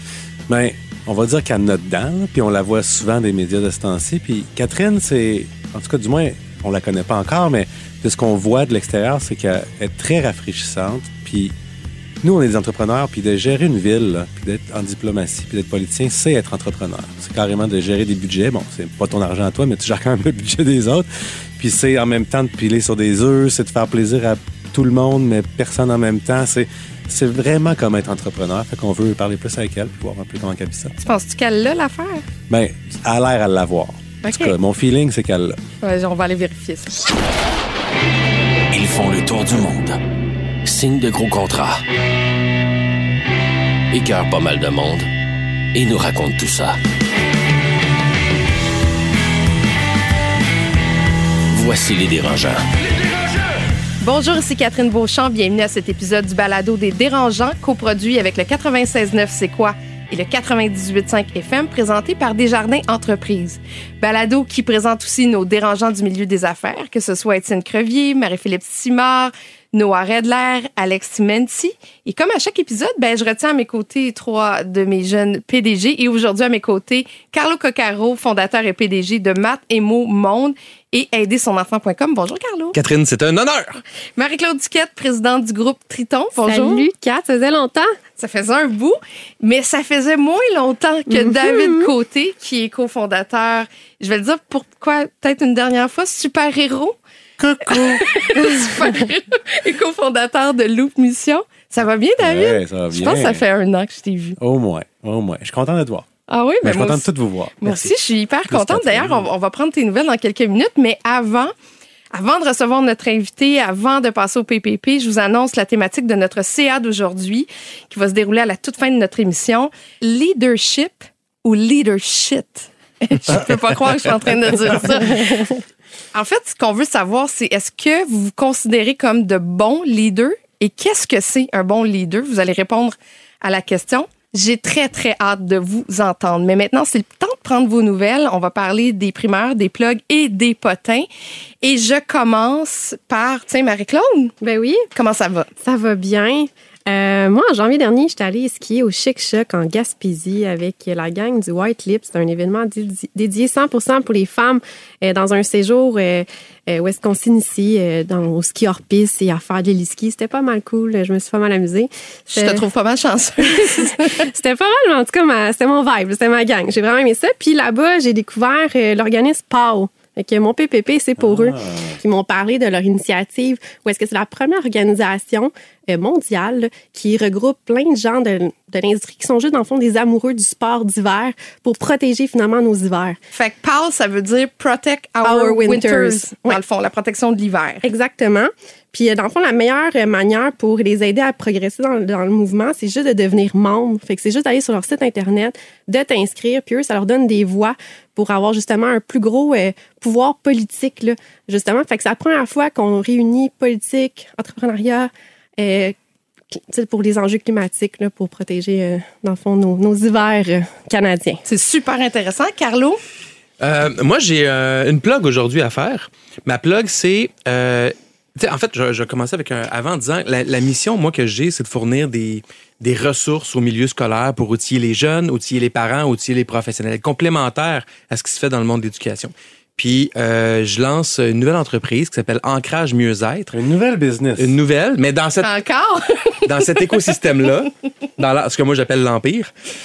Bien, on va dire qu'elle note dedans, puis on la voit souvent des médias de ce temps-ci. Puis Catherine, c'est, en tout cas, du moins, on la connaît pas encore, mais de ce qu'on voit de l'extérieur, c'est qu'elle est très rafraîchissante. Puis nous, on est des entrepreneurs, puis de gérer une ville, là, puis d'être en diplomatie, puis d'être politicien, c'est être entrepreneur. C'est carrément de gérer des budgets. Bon, c'est pas ton argent à toi, mais tu gères quand même le budget des autres. Puis c'est en même temps de piler sur des œufs, c'est de faire plaisir à tout le monde, mais personne en même temps. C'est c'est vraiment comme être entrepreneur. Fait qu'on veut parler plus avec elle, puis voir un peu comment elle vit ça. Tu penses-tu qu'elle l'a, l'affaire? Elle a l'air à l'avoir. En OK. tout cas, mon feeling, c'est qu'elle l'a. Ouais, on va aller vérifier ça. Ils font le tour du monde. Signent de gros contrats. Écœurent pas mal de monde. Et nous racontent tout ça. Voici les dérangeants. Bonjour, ici Catherine Beauchamp. Bienvenue à cet épisode du balado des dérangeants, coproduit avec le 96.9 C'est quoi? Et le 98.5 FM présenté par Desjardins Entreprises. Balado qui présente aussi nos dérangeants du milieu des affaires, que ce soit Étienne Crevier, Marie-Philippe Simard, Noah Redler, Alex Menti. Et comme à chaque épisode, ben, je retiens à mes côtés trois de mes jeunes PDG et aujourd'hui à mes côtés, Carlo Coccaro, fondateur et PDG de Math Emo Monde et aidersonenfant.com. Bonjour Carlo. Catherine, c'est un honneur. Marie-Claude Duquette, présidente du groupe Triton. Bonjour. Salut, Kat, ça faisait longtemps. Ça faisait un bout, mais ça faisait moins longtemps que Mhm. David Côté, qui est cofondateur, je vais le dire pourquoi, peut-être une dernière fois, Super Héros. Coucou. Super Héros et cofondateur de Loop Mission. Ça va bien, David? Ouais, ça va Je pense que ça bien. fait un an que je t'ai vu. Au moins, au moins. Je suis content de te voir. Ah oui, Mais mais je suis moi content aussi, de tout vous voir. moi Merci. aussi, je suis hyper Plus contente. D'ailleurs, on, on va prendre tes nouvelles dans quelques minutes, mais avant, avant de recevoir notre invité, avant de passer au PPP, je vous annonce la thématique de notre CA d'aujourd'hui qui va se dérouler à la toute fin de notre émission. Leadership ou leadership? je peux pas croire que je suis en train de dire ça. En fait, ce qu'on veut savoir, c'est est-ce que vous vous considérez comme de bons leaders et qu'est-ce que c'est un bon leader? Vous allez répondre à la question. J'ai très, très hâte de vous entendre. Mais maintenant, c'est le temps de prendre vos nouvelles. On va parler des primeurs, des plugs et des potins. Et je commence par, tiens, Marie-Claude, Ben oui, comment ça va? ça va bien. Euh, moi, en janvier dernier, j'étais allée skier au Chic Choc en Gaspésie avec la gang du White Lips. C'est un événement dédi- dédié 100% pour les femmes euh, dans un séjour euh, euh, où est-ce qu'on s'initie euh, dans, au ski hors piste et à faire de l'e-ski. C'était pas mal cool. Je me suis pas mal amusée. Je te trouve pas mal chanceuse. C'était pas mal, mais en tout cas, ma- c'était mon vibe, c'était ma gang. J'ai vraiment aimé ça. Puis là-bas, j'ai découvert l'organisme PAO. Fait que mon PPP, c'est pour eux. Ils m'ont parlé de leur initiative, où est-ce que c'est la première organisation euh, mondiale qui regroupe plein de gens de, de l'industrie qui sont juste, dans le fond, des amoureux du sport d'hiver pour protéger finalement nos hivers. fait que PAL, ça veut dire Protect Our, Our Winters. Winters. Dans Ouais. le fond, la protection de l'hiver. Exactement. Puis, euh, dans le fond, la meilleure euh, manière pour les aider à progresser dans, dans le mouvement, c'est juste de devenir membre. Fait que c'est juste d'aller sur leur site Internet, de t'inscrire, puis eux, ça leur donne des voix pour avoir justement un plus gros euh, pouvoir politique, là, justement. Fait que c'est la première fois qu'on réunit politique, entrepreneuriat, euh, tu sais, pour les enjeux climatiques, là, pour protéger, euh, dans le fond, nos, nos hivers euh, canadiens. C'est super intéressant. Carlo, Euh, moi, j'ai euh, une plug aujourd'hui à faire. Ma plug, c'est. En fait, je, je commençais avec un avant en disant la, la mission, moi, que j'ai, c'est de fournir des, des ressources au milieu scolaire pour outiller les jeunes, outiller les parents, outiller les professionnels, complémentaires à ce qui se fait dans le monde de l'éducation. Puis, euh, je lance une nouvelle entreprise qui s'appelle Ancrage Mieux-être. Une nouvelle business. Une nouvelle, mais dans cette encore? dans cet écosystème-là, dans la- ce que moi j'appelle l'Empire,